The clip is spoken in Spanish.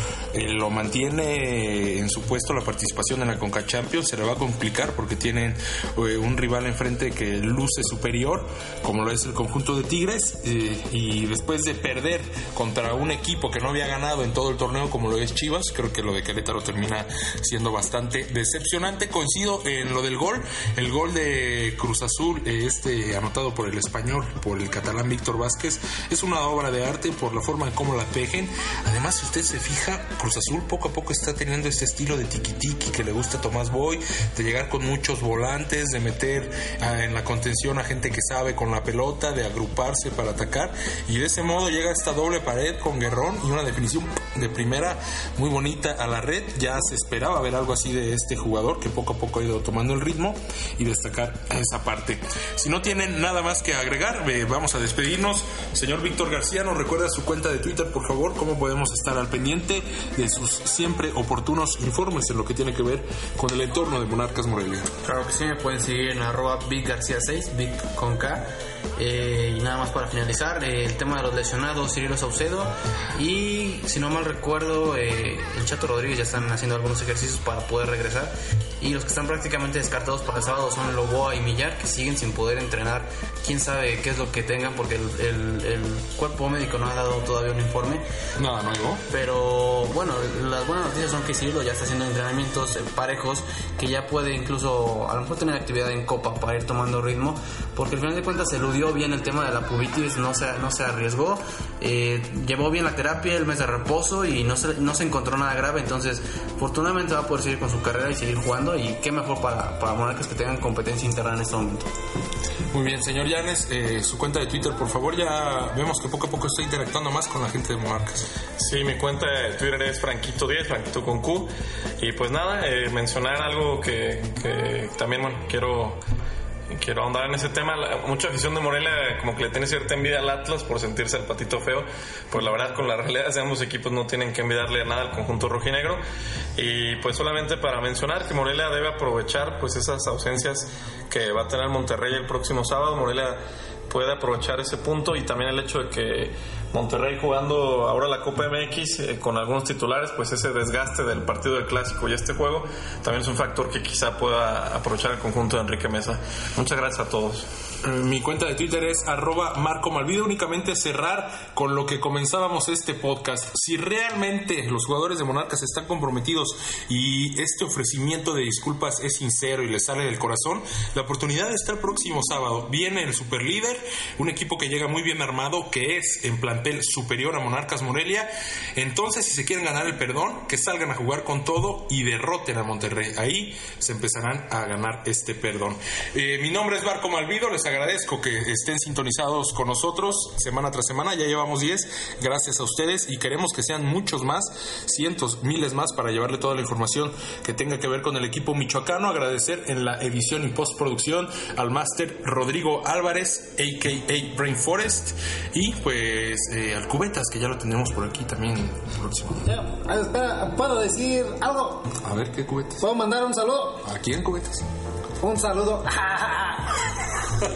Eh, lo mantiene en su puesto la participación en la Conca Champions. Se le va a complicar porque tienen eh, un rival enfrente que luce superior, como lo es el conjunto de Tigres. eh, y después de perder contra un equipo que no había ganado en todo el torneo como lo es Chivas, creo que lo de Querétaro termina siendo bastante decepcionante. Coincido en lo del gol. El gol de Cruz Azul, eh, este anotado por el español, por el catalán Víctor Vázquez, es una obra de arte por la forma en cómo la tejen. Además, si usted se fija, Cruz Azul poco a poco está teniendo este estilo de tiki-tiki que le gusta a Tomás Boy, de llegar con muchos volantes, de meter ah, en la contención a gente que sabe con la pelota, de agruparse para atacar. Y de ese modo llega esta doble pared con Guerrón y una definición de primera muy bonita a la red. Ya se esperaba ver algo así de este jugador que poco a poco ha ido tomando el ritmo y destacar esa parte. Si no tienen nada más que agregar, vamos a despedirnos. Señor Víctor García, nos recuerda su cuenta de Twitter, por favor, cómo podemos estar al pendiente de sus siempre oportunos informes en lo que tiene que ver con el entorno de Monarcas Morelia. Claro que sí, me pueden seguir en arroba BigGarcía6, Big con K. Eh, y nada más para finalizar, eh, el tema de los lesionados, Cirilo Saucedo. Y si no mal recuerdo, eh, el Chato Rodríguez ya están haciendo algunos ejercicios para poder regresar. Y los que están prácticamente descartados para el sábado son Loboa y Millar, que siguen sin poder entrenar. Quién sabe qué es lo que tengan, porque el, el- el cuerpo médico no ha dado todavía un informe. Nada nuevo. Pero bueno, las buenas noticias son que Cirilo ya está haciendo entrenamientos eh, parejos, que ya puede incluso a lo mejor tener actividad en copa para ir tomando ritmo, porque al final de cuentas eludió bien el tema de la pubitis, no se, no se arriesgó, eh, llevó bien la terapia, el mes de reposo y no se, no se encontró nada grave, entonces afortunadamente va a poder seguir con su carrera y seguir jugando y qué mejor para, para Monarcas que tengan competencia interna en este momento. Muy bien, señor Llanes, eh, su cuenta de Twitter, por favor. Ya vemos que poco a poco está interactuando más con la gente de Monarcas. Sí, mi cuenta de Twitter es Franquito10, Franquito con Q. Y pues nada, eh, mencionar algo que, que también, bueno, quiero, quiero ahondar en ese tema. La- mucha afición de Morelia como que le tiene cierta envidia al Atlas por sentirse el patito feo. Pues la verdad, con las realidades de ambos equipos no tienen que envidiarle nada al conjunto rojinegro. Y pues solamente para mencionar que Morelia debe aprovechar pues esas ausencias que va a tener Monterrey el próximo sábado. Morelia puede aprovechar ese punto y también el hecho de que Monterrey jugando ahora la Copa MX eh, con algunos titulares, pues ese desgaste del partido del clásico y este juego también es un factor que quizá pueda aprovechar el conjunto de Enrique Mesa. Muchas gracias a todos. Mi cuenta de Twitter es arroba Marco Malvido. Únicamente cerrar con lo que comenzábamos este podcast. Si realmente los jugadores de Monarcas están comprometidos y este ofrecimiento de disculpas es sincero y les sale del corazón, la oportunidad está el próximo sábado. Viene el superlíder, un equipo que llega muy bien armado, que es en plantel superior a Monarcas Morelia. Entonces, si se quieren ganar el perdón, que salgan a jugar con todo y derroten a Monterrey. Ahí se empezarán a ganar este perdón. Eh, mi nombre es Marco Malvido, les agradezco que estén sintonizados con nosotros semana tras semana. Ya llevamos 10. Gracias a ustedes y queremos que sean muchos más, cientos, miles más para llevarle toda la información que tenga que ver con el equipo michoacano. Agradecer en la edición y postproducción al máster Rodrigo Álvarez, a.k.a. Brain Forest, y pues eh, al Cubetas, que ya lo tenemos por aquí también próximo. espera, ¿puedo decir algo? A ver, ¿qué cubetas? ¿Puedo mandar un saludo? ¿A quién cubetas? Un saludo.